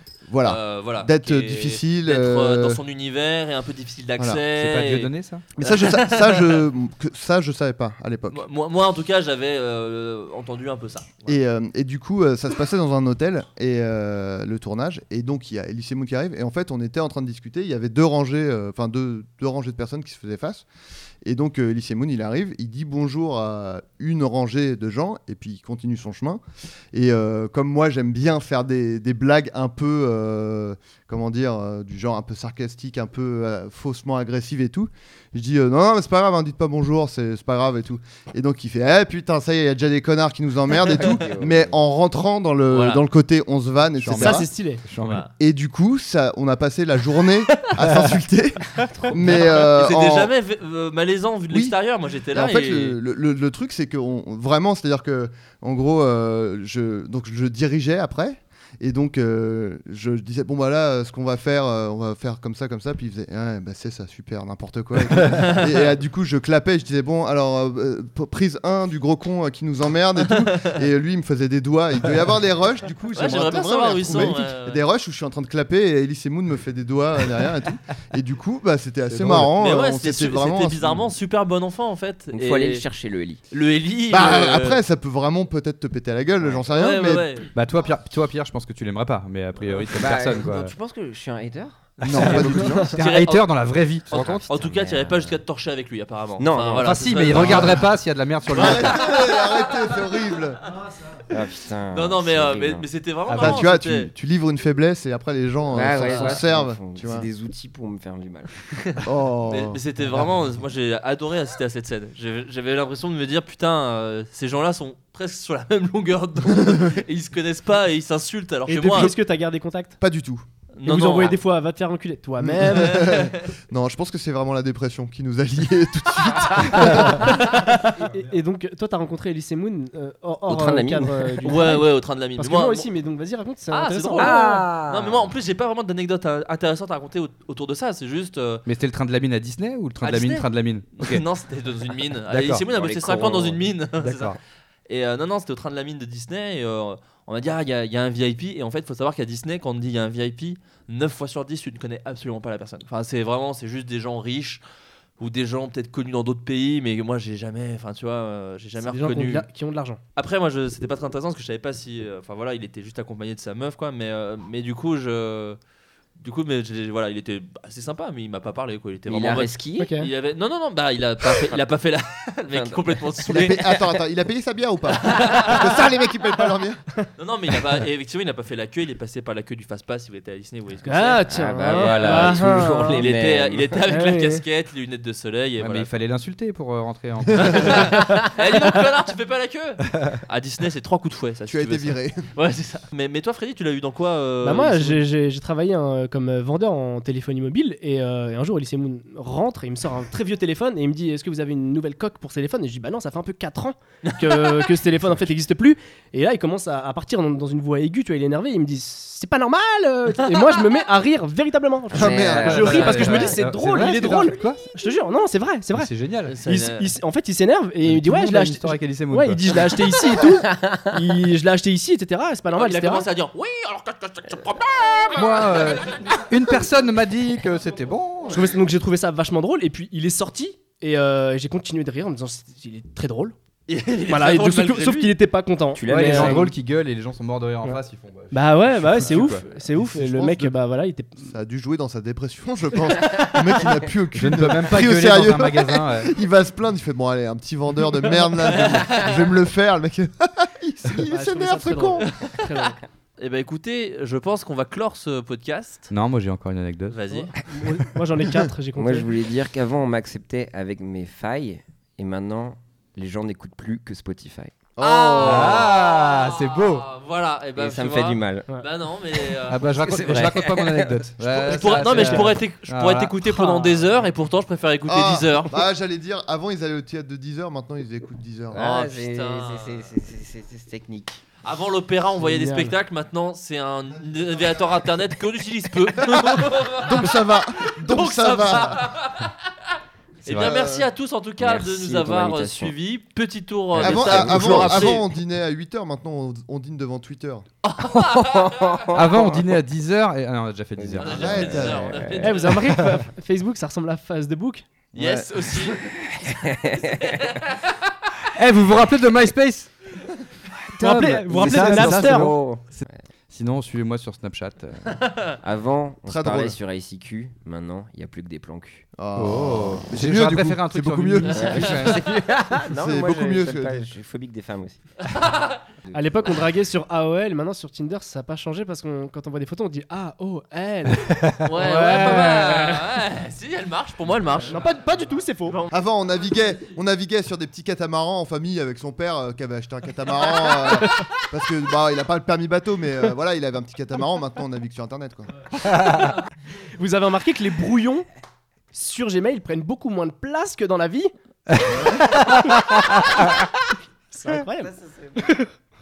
voilà, Euh, voilà. d'être Qui est- difficile. D'être euh, euh, dans son univers et un peu difficile d'accès. C'est pas et- Dieudonné, ça Mais ça, je, sa- ça, je, que- ça, je savais pas à l'époque. Moi- Moi, moi, en tout cas, j'avais euh, entendu un peu ça. Voilà. Et, euh, et du coup, euh, ça se passait dans un hôtel, et euh, le tournage. Et donc, il y a Elise Moon qui arrive. Et en fait, on était en train de discuter. Il y avait deux rangées, euh, enfin deux, deux rangées de personnes qui se faisaient face. Et donc, euh, Elise Moon, il arrive, il dit bonjour à une rangée de gens, et puis il continue son chemin. Et euh, comme moi, j'aime bien faire des, des blagues un peu, euh, comment dire, euh, du genre un peu sarcastique, un peu euh, faussement agressive et tout. Je dis euh, non, non, mais c'est pas grave, hein, dites pas bonjour, c'est c'est pas grave et tout. Et donc, il fait, eh putain, ça y est, il y a déjà des connards qui nous emmerdent et tout. Mais en rentrant dans le, Voilà. dans le côté on se vanne, etc. Ça c'est stylé. J'en ai- Voilà. Et du coup, ça, on a passé la journée à s'insulter. mais Et euh, C'était en- jamais fait- euh, malaisant vu de Oui. l'extérieur. Moi, j'étais et en là. fait, et- le, le- le- le truc, c'est que on- vraiment, c'est-à-dire que, en gros, euh, je, donc, je dirigeais après. Et donc, euh, je disais, bon, bah là, euh, ce qu'on va faire, euh, on va faire comme ça, comme ça. Puis il faisait, ouais, bah c'est ça, super, n'importe quoi. et, et, euh, du coup, je clapais, je disais, bon, alors, euh, euh, prise 1 du gros con euh, qui nous emmerde et tout. et lui, il me faisait des doigts. Il devait y avoir des rushs, du coup, Ouais, j'aimerais bien vraiment savoir les où ils sont. retrouver. ouais, ouais. Des rushs où je suis en train de clapper et Elise et Moon me fait des doigts euh, derrière et tout. Et du coup, bah, c'était assez drôle. marrant. Mais euh, ouais, on c'était s'était su- vraiment c'était bizarrement super bon enfant en fait. Donc Et faut aller le chercher, le Ellie. le Ellie. Bah, le- après, ça peut vraiment peut-être te péter la gueule, j'en sais euh, Ouais, rien, ouais, mais ouais. Bah, toi, Pierre, toi, Pierre, je pense que tu l'aimerais pas, mais a priori, t'aimes personne, quoi. tu penses que je suis un hater Non, pas du tout. non. T'es un hater dans la vraie vie, tu te En, rends compte en tout cas, tu n'irais pas jusqu'à te torcher avec lui, apparemment. Non, non. Ah, Ah, Enfin, ce si, serait- mais il regarderait pas s'il y a de la merde sur le Arrêtez, arrêtez, c'est horrible. Ah putain. Non, non, mais, c'est euh, horrible, mais, hein. mais c'était vraiment. Ah bah, Enfin, marrant, tu vois, c'était- tu, tu livres une faiblesse et après les gens euh, Ah, Ouais, s'en- ouais, s'en ouais, servent. c'est- Tu C'est vois. des outils pour me faire du mal. Oh. Mais, mais c'était vraiment. Moi, j'ai adoré assister à cette scène. J'ai- J'avais l'impression de me dire putain, euh, ces gens-là sont presque sur la même longueur d'onde et ils se connaissent pas et ils s'insultent. Alors Et que depuis, moi, ah. est-ce que t'as gardé contact Pas du tout. Et vous envoyez des fois, va te faire enculer toi-même. non, je pense que c'est vraiment la dépression qui nous a liés tout de suite. et, et donc, toi, t'as rencontré Elise Moon euh, hors, hors, train de euh, la mine. cadre euh, du Ouais, travail. ouais, au train de la mine. Parce que Mais moi- moi aussi, mais donc vas-y, raconte, c'est Ah, c'est intéressant. drôle. Non, mais moi, en plus, j'ai pas vraiment d'anecdote euh, intéressante à raconter au- autour de ça. C'est juste. euh, Mais c'était le train de la mine à Disney ou le train À de la mine, Disney train de la mine Ok, non, c'était dans une mine. D'accord. Alice Moon a Dans les bossé 5 ans dans corons. une mine. C'est ça. d'accord. Et euh, non, non, c'était au train de la mine de Disney. et, euh, on m'a dit, ah, il y, a- il y a un VIP. Et en fait, faut savoir qu'à Disney, quand on dit il y a un VIP, 9 fois sur 10, tu ne connais absolument pas la personne. Enfin, c'est vraiment, c'est juste des gens riches ou des gens peut-être connus dans d'autres pays, mais moi, j'ai jamais, enfin, tu vois, euh, j'ai C'est jamais des gens qui ont de reconnu. la- qui ont de l'argent. Après, moi, je, c'était pas très intéressant parce que je savais pas si. euh, Enfin, voilà, il était juste accompagné de sa meuf, quoi. Mais, euh, mais du coup, je. Du coup, mais j'ai- voilà, il était assez sympa, mais il m'a pas parlé, quoi. Il était Mais vraiment. il a hein. en mode- reskié. Ok. il avait... Non, non, non, bah, il a pas fait, il a pas fait la. le mec est complètement Il a saoulé. payé- Attends, attends, il a payé sa bière ou pas Parce que ça, les mecs, ils payent pas leur bière. Non, non, mais il a pas... et effectivement, il n'a pas fait la queue, il est passé par la queue du Fast Pass, il était à Disney, vous voyez ce que Ah, tiens, Ah, bah, voilà, toujours c'est. les- Il était, il était avec Ah la oui. casquette, les lunettes de soleil, et Ouais, Mais voilà. il fallait l'insulter pour euh, rentrer en. Eh, dis donc, connard, tu fais pas la queue À Disney, c'est trois coups de fouet, ça. si Tu as été veux, ça. viré. Ouais, c'est ça. Mais, mais toi, Freddy, tu l'as eu dans quoi euh, Bah moi, Alice j'ai- j'ai j'ai travaillé hein, comme euh, vendeur en téléphonie mobile et, euh, et un jour, Elise Moon rentre et il me sort un très vieux téléphone et il me dit Est-ce que vous avez une nouvelle coque pour ce téléphone Et je dis Bah non, ça fait un peu 4 ans que, que ce téléphone en fait n'existe plus. Et là, il commence à, à partir dans, dans une voix aiguë, tu vois, il est énervé. Il me dit C'est pas normal euh. Et moi, je me mets à rire véritablement. Je, Ah, merde. je ris parce que je me dis C'est Ouais, drôle, vrai, il est Euh, c'est drôle. dingue. Quoi Je te jure, non, c'est vrai, c'est vrai. C'est génial. Ça, Il s- il s- en fait, il s'énerve et il me dit Ouais, je l'ai acheté. Avec Alice et Moon, Ouais, quoi. il dit je l'ai acheté ici et tout. Il- je l'ai acheté ici, etc. C'est pas Ah, normal, il a etc. commencé à dire oui, alors que tu problème. ah, Moi, bah. euh, une personne m'a dit que c'était bon. Je trouvais ça- donc j'ai trouvé ça vachement drôle. Et puis il est sorti et euh, j'ai continué de rire en me disant C'est- il est très drôle. Voilà, et donc, sauf, que- sauf qu'il était pas content. Tu l'as Ouais, mis, les euh, gens drôles qui gueulent et les gens sont morts de rire en Ouais. face, ils font. bah, Bah ouais, bah ouais, Je c'est suis ouf, foutu, c'est ouf. Je Et le pense mec, de- bah voilà, il était. Ça a dû jouer dans sa dépression, je pense. Le mec, il n'a plus Je aucune. ne peux même pas pris au gueuler dans sérieux. un magasin. ouais. Il va se plaindre, il fait bon allez un petit vendeur de merde là, je vais me le faire, le mec il Bah, il je trouvais ça s'énerve ce très con. drôle. Très drôle. Eh ben écoutez, je pense qu'on va clore ce podcast. Non, moi j'ai encore une anecdote. Vas-y. Moi- Moi j'en ai 4, j'ai Moi, compté. je voulais dire qu'avant, on m'acceptait avec mes failles, et maintenant, les gens n'écoutent plus que Spotify. Oh. Ah, c'est beau. Voilà, et ben et ça tu me fait vois. du mal. Bah non, mais euh, Ah bah je raconte, C'est je vrai. raconte pas mon anecdote. Ouais, je ça, pourrais- non c'est, mais je euh, pourrais t'éc- je Ah, pourrais voilà. t'écouter pendant des heures et pourtant je préfère écouter Ah. 10 heures. Ah j'allais dire avant ils allaient au théâtre de 10h, maintenant ils écoutent 10h. Ah, c'est putain. c'est- c'est- c'est- c'est- c'est- c'est technique. Avant l'opéra, on voyait des Génial. spectacles, maintenant c'est un navigateur internet qu'on utilise peu. Donc ça va, donc, Donc ça, ça va. Et C'est Eh bien vrai. merci à tous en tout cas Merci de de nous ton avoir euh, invitation. suivis. Petit tour euh, de Avant, table, avant- je le rappelle. avant, on dînait à 8h, maintenant on, on dîne devant Twitter. Avant on dînait à 10h et ah non, on a déjà fait 10h. On a déjà fait Arrête. des heures, on a fait Eh, des vous avez remarqué que fa- Facebook ça ressemble à Facebook Yes, aussi. Eh, vous vous rappelez de MySpace Vous vous rappelez- vous vous rappelez de Napster Sinon, suivez-moi sur Snapchat. euh. Ah. Avant, on Très se parlait drôle. sur ICQ. Maintenant, il n'y a plus que des plans cul. Oh. Mais C'est J'ai- mieux j'aurais du coup, préféré un c'est truc beaucoup sur mieux. une- Ouais. Ah, Non, C'est mais moi, beaucoup je- mieux je que- sais pas, Je suis phobique des femmes aussi. À l'époque on draguait sur AOL, maintenant sur Tinder ça a pas changé parce qu'on quand on voit des photos on dit AOL. Ouais, ouais, pas mal. Ouais, Si elle marche, pour moi elle marche. non, pas, pas du tout, c'est faux. Avant on naviguait, on naviguait sur des petits catamarans en famille avec son père euh, qui avait acheté un catamaran euh, parce que bah il a pas le permis bateau mais euh, voilà, il avait un petit catamaran, maintenant on navigue sur internet quoi. Vous avez remarqué que les brouillons sur Gmail prennent beaucoup moins de place que dans la vie C'est incroyable.